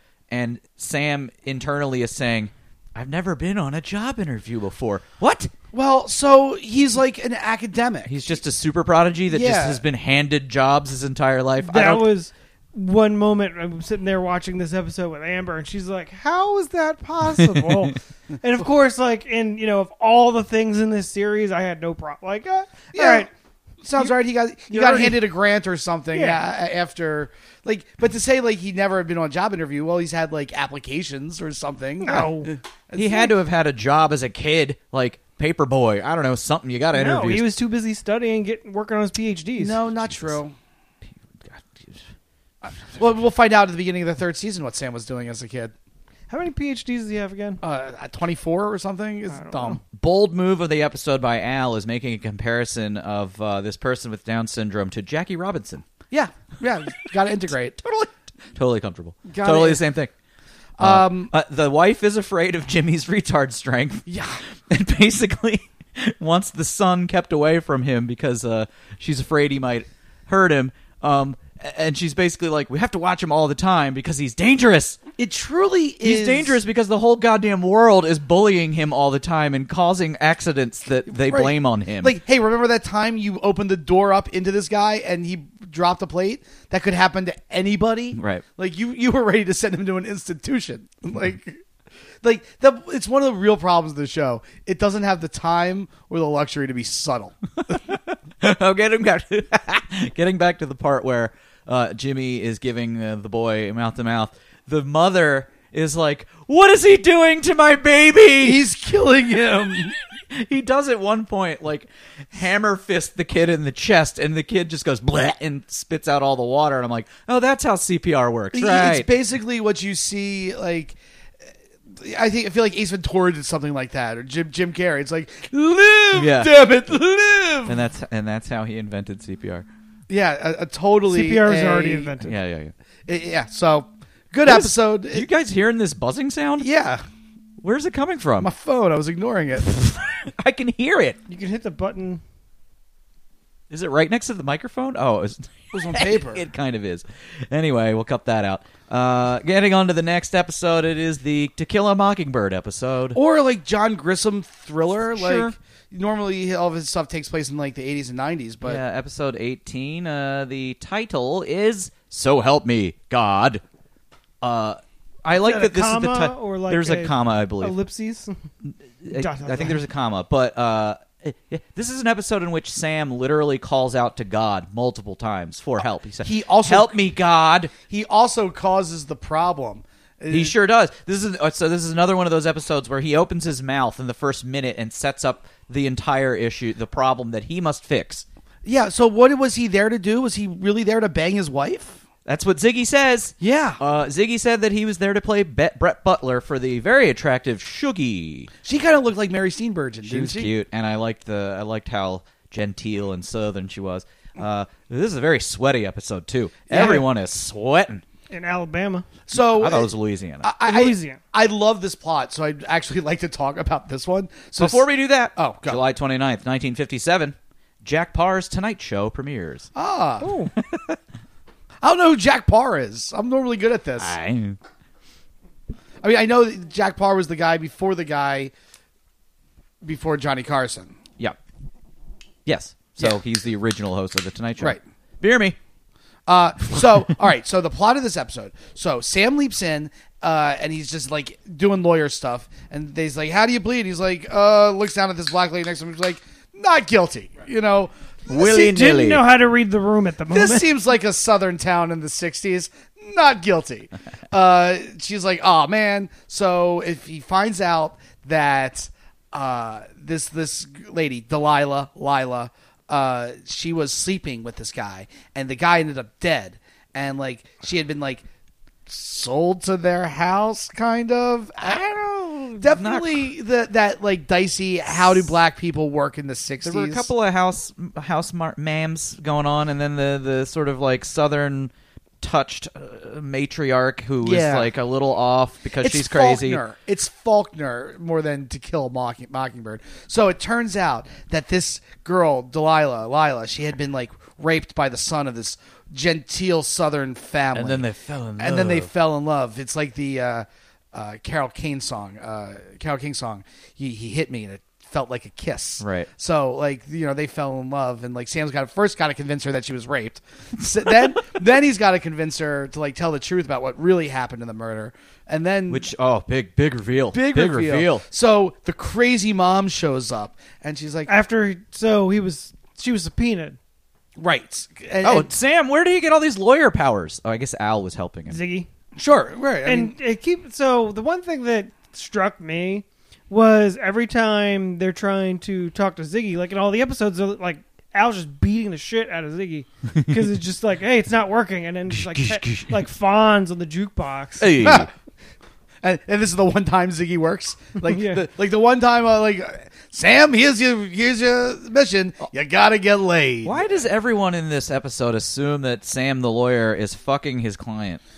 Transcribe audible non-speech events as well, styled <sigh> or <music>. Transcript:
and Sam internally is saying, "I've never been on a job interview before." What? Well, so he's like an academic. He's just a super prodigy that just Yeah. has been handed jobs his entire life. I that don't- was one moment I'm sitting there watching this episode with Amber, and she's like, "How is <laughs> that possible?" and of course, like in you know, of all the things in this series, I had no problem. Like, uh, all right, sounds right. He got he you're got already- handed a grant or something. Yeah. uh, after like, but to say like he never had been on a job interview. Well, he's had like applications or something. Uh, no, he had to have had a job as a kid, like paperboy. I don't know something. You got to no, interview. he was too busy studying, getting working on his PhDs. no, not true. Well, we'll find out at the beginning of the third season what Sam was doing as a kid. how many PhDs does he have again? Uh, at 24 or something is dumb. bold move of the episode by Al is making a comparison of uh, this person with Down syndrome to Jackie Robinson. Yeah, yeah, got to integrate. Totally, totally comfortable. Got totally it. the same thing. Um, the wife is afraid of Jimmy's retard strength. Yeah. <laughs> and basically <laughs> wants the son kept away from him because uh, she's afraid he might hurt him. Um, and she's basically like, "We have to watch him all the time because he's dangerous. It truly is He's dangerous because the whole goddamn world is bullying him all the time and causing accidents that they Right. blame on him." Like, hey, remember that time you opened the door up into this guy and he dropped a plate? That could happen to anybody. Right. Like you you were ready to send him to an institution. <laughs> Like like the it's one of the real problems of the show. It doesn't have the time or the luxury to be <laughs> subtle. <laughs> oh, getting back, <laughs> getting back to the part where uh, Jimmy is giving uh, the boy mouth to mouth. The mother is like, "What is he doing to my baby?" He's killing him. <laughs> he does at one point like hammer fist the kid in the chest, and the kid just goes bleh and spits out all the water. And I'm like, "Oh, that's how CPR works, right?" It's basically what you see like I think I feel like Ace Ventura did something like that, or Jim Jim Carrey. It's like live, Yeah. damn it, live. and that's and that's how he invented CPR. yeah, a, a totally CPR is a- <laughs> already invented. Yeah, yeah, yeah. Eh, Yeah. So good What is- episode. Eh, you guys hearing this buzzing sound? yeah. Where's it coming from? <laughs> My phone. I was ignoring it. I can hear it. You can hit the button. Is it right next to the microphone? Oh, it's was on paper. <laughs> it kind of is. Anyway, we'll cut that out. Uh, getting on to the next episode, it is the To Kill a Mockingbird episode. or like John Grissom thriller. Sure. Like normally all of his stuff takes place in like the 80s and 90s, but yeah, episode 18. Uh, the title is So Help Me, God. Uh, I like Is that, that a this is the comma ti- or like There's a, a- comma, I believe. Ellipses. <laughs> I, Dot, dot, I think dot. there's a comma, but uh, eh, eh, this is an episode in which Sam literally calls out to God multiple times for help. He said, He also- help me, God." he also causes the problem. Eh, He sure does. This is uh, so. This is another one of those episodes where he opens his mouth in the first minute and sets up the entire issue, the problem that he must fix. Yeah, so what was he there to do? Was he really there to bang his wife? That's what Ziggy says. Yeah. Uh, Ziggy said that he was there to play Bet- Brett Butler for the very attractive Shuggy. She kind of looked like Mary Steenburgen, She didn't was she? cute, and I liked the I liked how genteel and southern she was. Uh, this is a very sweaty episode too. Everyone is sweating. in Alabama. So eh, I thought it was Louisiana. I, Louisiana. I, I love this plot, so I'd actually <laughs> like to talk about this one. So Before we do that, Oh, go. July 29th, 1957, Jack Parr's Tonight Show premieres. Uh, I don't know who Jack Parr is. I'm normally good at this. I- I mean, I know that Jack Parr was the guy before the guy before Johnny Carson. Yeah. Yes. So Yeah. he's the original host of the Tonight Show. Right. Beer me. Uh, so, all right. So the plot of this episode. So Sam leaps in, uh, and he's just like doing lawyer stuff, and they's like, "How do you plead?" He's like, uh, looks down at this black lady next to him. He's like, "Not guilty." You know, Willy This, se- nilly. Didn't Really? know how to read the room at the moment. this seems like a southern town in the '60s. Not <laughs> guilty. Uh, she's like, "Oh man." So if he finds out that uh, this this lady Delilah Lila, uh, she was sleeping with this guy, and the guy ended up dead, and like she had been like sold to their house, kind of. I don't know. Definitely the, that like dicey. How do black people work in the There sixties? were a couple of house house mar- mams going on, and then the the sort of like southern touched uh, matriarch who is Yeah. like a little off because it's she's crazy. Faulkner. It's Faulkner more than to kill a mocking, Mockingbird. So it turns out that this girl, Delilah, Lila, she had been like raped by the son of this genteel Southern family, And then they fell in And then they love. fell in love. It's like the uh, uh, Carol Kane song. Uh, Carol King song. He, he hit me and it felt like a kiss. Right. So like you know they fell in love and like Sam's got to first got to convince her that she was raped. So then <laughs> then he's got to convince her to like tell the truth about what really happened in the murder. And then Which oh, big big reveal, big, reveal. So the crazy mom shows up and she's like, After so he was she was subpoenaed. right. And, Oh, and- Sam, where do you get all these lawyer powers? Oh, I guess Al was helping him. Ziggy. sure, right. I mean, and it keep so the one thing that struck me was every time they're trying to talk to Ziggy, like in all the episodes, they're like Al's just beating the shit out of <laughs> Ziggy because it's just like, hey, it's not working, and then just like pe- like fawns on the <laughs> jukebox. Hey, <laughs> and, and this is the one time Ziggy works. Like, Yeah. the, like the one time, uh, like Sam, here's your here's your mission. You gotta get laid. Oh. why does everyone in this episode assume that Sam the lawyer is fucking his client?